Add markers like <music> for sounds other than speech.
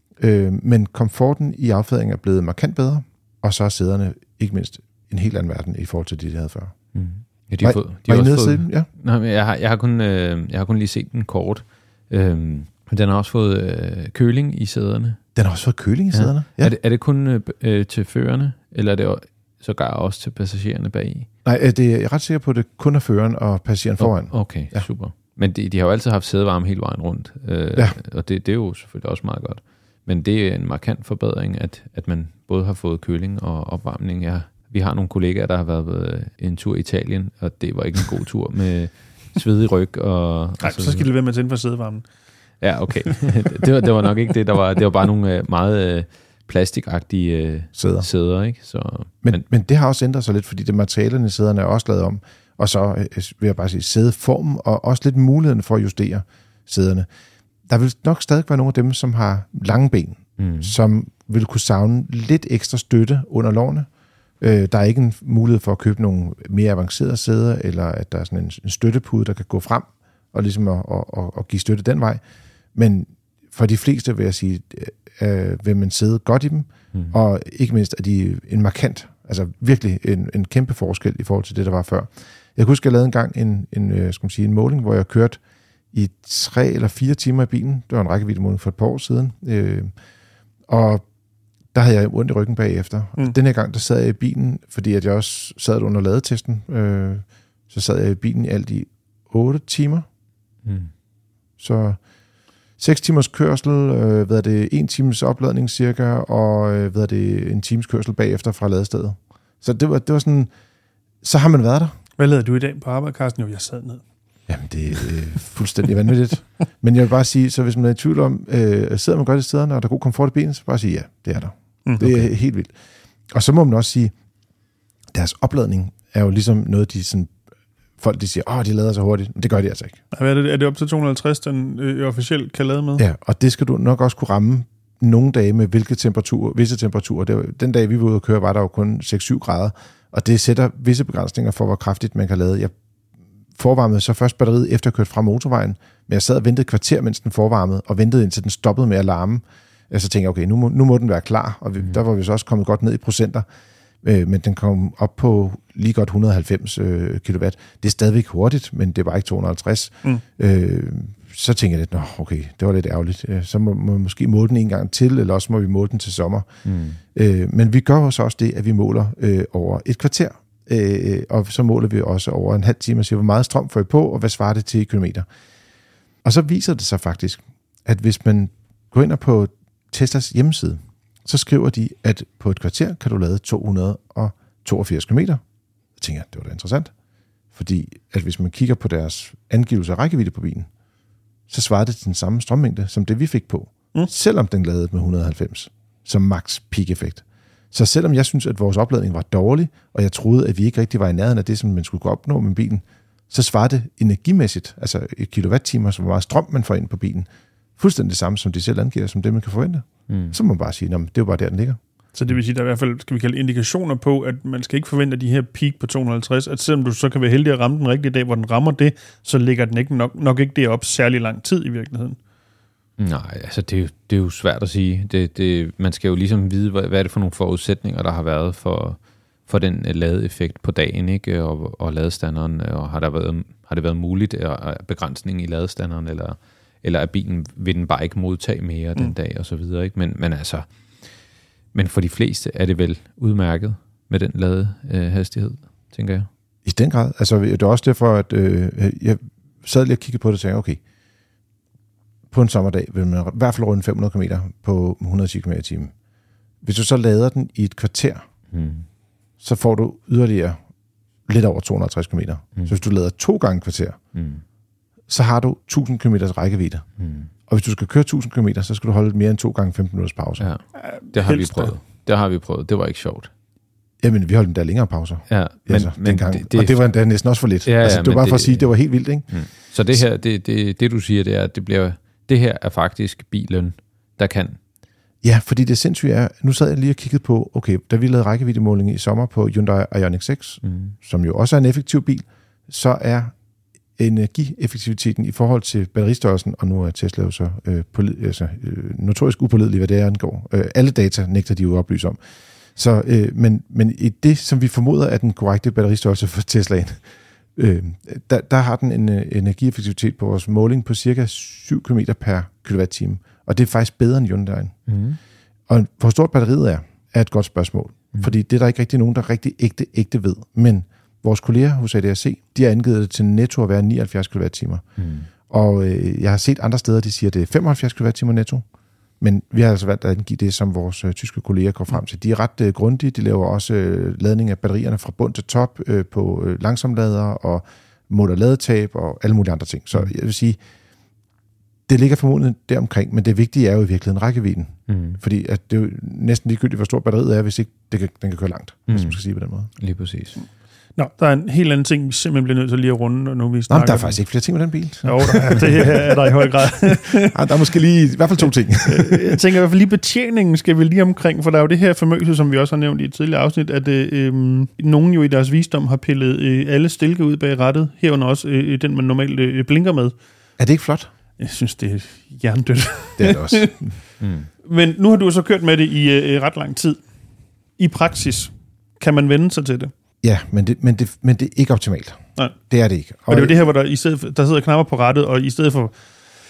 Øh, men komforten i affjedringen er blevet markant bedre, og så er sæderne ikke mindst en helt anden verden i forhold til de, de havde før. Mm. Ja, de har Var- fået, de var også fået, den? Ja. Nej, men jeg har, jeg, har kun, øh, jeg har kun lige set den kort. Øhm, men den har også fået øh, køling i sæderne. Den har også fået køling i Ja. sæderne. Ja. Er, det, er det kun øh, øh, til førerne, eller er det sågar også til passagererne bag? Nej, øh, det er jeg er ret sikker på, at det kun er føreren og passageren foran. Okay, ja. super. Men de, de har jo altid haft sædevarme hele vejen rundt, øh, Ja. og det, det er jo selvfølgelig også meget godt. Men det er en markant forbedring, at, at man både har fået køling og opvarmning. Ja, vi har nogle kollegaer, der har været øh, en tur i Italien, og det var ikke en god tur med <laughs> svedig ryg. Og, Nej, og så skal det være med at tænde for sædevarmen. Ja, okay. <laughs> det, var, det var nok ikke det, der var. Det var bare nogle øh, meget øh, plastikagtige øh, Sæder. sæder, ikke? Så, Men, men, men det har også ændret sig lidt, fordi det materialerne i sæderne er også lavet om. Og så øh, vil jeg bare sige, sædeformen og også lidt muligheden for at justere sæderne. Der vil nok stadig være nogle af dem, som har lange ben, mm. som vil kunne savne lidt ekstra støtte under lårene. Øh, der er ikke en mulighed for at købe nogle mere avancerede sæder, eller at der er sådan en, en støttepude, der kan gå frem og ligesom at, at, at, at give støtte den vej. Men for de fleste vil jeg sige, øh, vil man sidde godt i dem, Mm. og ikke mindst er de en markant, altså virkelig en, en kæmpe forskel i forhold til det, der var før. Jeg kan huske, jeg lavede engang en, en, øh, skal man sige, en måling, hvor jeg kørte i tre eller fire timer i bilen. Det var en rækkeviddemåling for et par år siden. Øh, og der havde jeg ondt i ryggen bagefter. Mm. Den her gang, der sad jeg i bilen, fordi at jeg også sad under ladetesten. Øh, så sad jeg i bilen i alt i 8 timer. Mm. Så 6 timers kørsel, øh, hvad er det, en times opladning cirka, og øh, hvad er det, en times kørsel bagefter fra ladestedet. Så det var, det var sådan, så har man været der. Hvad lavede du i dag på arbejde, Carsten? Jo, jeg sad ned. Jamen, det er øh, fuldstændig vanvittigt. Men jeg vil bare sige, så hvis man er i tvivl om, øh, sidder man godt i stederne, og der er god komfort i benene, så bare sige ja, det er der. Mm, Det er helt vildt. Og så må man også sige, deres opladning er jo ligesom noget, de sådan, folk de siger, åh, de lader så hurtigt. Men det gør de altså ikke. Er det, er det op til 250, den øh, officielt kan lade med? Ja, og det skal du nok også kunne ramme nogle dage med hvilke temperaturer, visse temperaturer. Det var, den dag, vi var ude at køre, var der jo kun 6-7 grader, og det sætter visse begrænsninger for, hvor kraftigt man kan lade. Jeg forvarmede så først batteriet efter at køre fra motorvejen, men jeg sad og ventede et kvarter, mens den forvarmede, og ventede indtil den stoppede med at larme. Og så tænkte jeg, okay, nu må, nu må den være klar, og vi, Mm. der var vi så også kommet godt ned i procenter, øh, men den kom op på lige godt 190 øh, kW. Det er stadigvæk hurtigt, men det var ikke 250. Mm. Øh, så tænkte jeg lidt, nå okay, det var lidt ærgerligt. Øh, Så må man måske måle den en gang til, eller også må vi måle den til sommer. Mm. Øh, men vi gør jo så også det, at vi måler øh, over et kvarter, øh, og så måler vi også over en halv time og siger, hvor meget strøm får I på, og hvad svarer det til i kilometer. Og så viser det sig faktisk, at hvis man går ind på Teslas hjemmeside, så skriver de, at på et kvarter kan du lade 282 km. Jeg tænker, det var da interessant. Fordi at hvis man kigger på deres angivelse af rækkevidde på bilen, så svarer det til den samme strømmængde, som det vi fik på. Mm. Selvom den ladede med 190 som max peak effekt. Så selvom jeg synes, at vores opladning var dårlig, og jeg troede, at vi ikke rigtig var i nærheden af det, som man skulle kunne opnå med bilen, så svarer det energimæssigt, altså et kilowatt-timer, så hvor meget strøm man får ind på bilen, fuldstændig det samme, som de selv angiver, som det, man kan forvente. Mm. Så må man bare sige, at det er jo bare der, den ligger. Så det vil sige, at der er i hvert fald, skal vi kalde indikationer på, at man skal ikke forvente de her peak på 250, at selvom du så kan være heldig at ramme den rigtige dag, hvor den rammer det, så ligger den ikke nok, nok ikke derop særlig lang tid i virkeligheden. Nej, altså det, er jo- det er jo svært at sige. Det, det, man skal jo ligesom vide, hvad, hvad er det for nogle forudsætninger, der har været for, for den øh, ladeeffekt på dagen, ikke? Og, og ladestanderen, og har, der været, har det været muligt at, at begrænsning i ladestanderen, eller, eller at bilen vil den bare ikke modtage mere mm. den dag, og så videre, ikke? Men, men altså, men for de fleste er det vel udmærket med den øh, hastighed, tænker jeg. I den grad. Altså, det er også derfor, at øh, jeg sad lige og kiggede på det og tænkte, okay, på en sommerdag vil man i hvert fald runde 500 km på 110 km i timen. Hvis du så lader den i et kvarter, Mm. så får du yderligere lidt over 250 km. Mm. Så hvis du lader to gange kvarter, Mm. så har du 1000 km rækkevidde. Mm. Og hvis du skal køre 1000 km, så skal du holde mere end to gange 15 minutters pause. Ja. Ja, det har Helst vi da. prøvet. Det har vi prøvet. Det var ikke sjovt. Jamen, vi holdt endda længere pauser. Ja, men, altså, men dengang. det, Det, det, og det var endda næsten også for lidt. Ja, ja, altså, det var bare for at det- sige, at det var helt vildt, ikke? Mm. Så det her, det, det, det du siger, det er, at det bliver, det her er faktisk bilen, der kan. Ja, fordi det sindssygt er, nu sad jeg lige og kiggede på, okay, da vi lavede rækkeviddemåling i sommer på Hyundai Ioniq 6, mm. som jo også er en effektiv bil, så er energieffektiviteten i forhold til batteristørrelsen, og nu er Tesla jo så øh, på, altså, øh, notorisk upålidelig, hvad det er angår. Øh, alle data nægter de jo at oplyse om. Så, øh, men, men i det, som vi formoder er den korrekte batteristørrelse for Teslaen, øh, der, der har den en uh, energieffektivitet på vores måling på cirka 7 km per kWh. Og det er faktisk bedre end Hyundai. Mm. Og hvor stort batteriet er, er et godt spørgsmål. Mm. Fordi det er der ikke rigtig nogen, der rigtig ægte, ægte ved. Men vores kolleger hos ADAC, de har angivet det til netto at være 79 kWh. Mm. Og øh, jeg har set andre steder, de siger, at det er 75 kWh netto. Men vi har altså valgt at angive det, som vores øh, tyske kolleger går frem til. De er ret øh, grundige. De laver også øh, ladning af batterierne fra bund til top øh, på øh, langsomlader og motorladetab og alle mulige andre ting. Så jeg vil sige, det ligger formodentlig deromkring, men det vigtige er jo i virkeligheden rækkevidden. Mm. Fordi at det er jo næsten ligegyldigt, hvor stor batteriet er, hvis ikke det kan, den kan køre langt, mm. hvis man skal sige på den måde. Lige præcis. Nå, der er en helt anden ting, vi simpelthen bliver nødt til lige at runde, nu vi snakker. Nå, der er faktisk ikke flere ting med den bil. Så. Jo, der er, det er der i høj grad. <laughs> ja, der er måske lige i hvert fald to ting. jeg tænker i hvert fald lige betjeningen skal vi lige omkring, for der er jo det her famøse, som vi også har nævnt i et tidligere afsnit, at øh, nogen jo i deres visdom har pillet øh, alle stilke ud bag rettet, herunder også øh, den, man normalt øh, blinker med. Er det ikke flot? Jeg synes, det er hjernedødt. Det er det også. <laughs> mm. Men nu har du så kørt med det i øh, ret lang tid. I praksis, kan man vende sig til det? Ja, men det, men det, men det er ikke optimalt. Nej. Det er det ikke. Og, og det er jo det her, hvor der, i stedet for, der sidder knapper på rettet, og i stedet for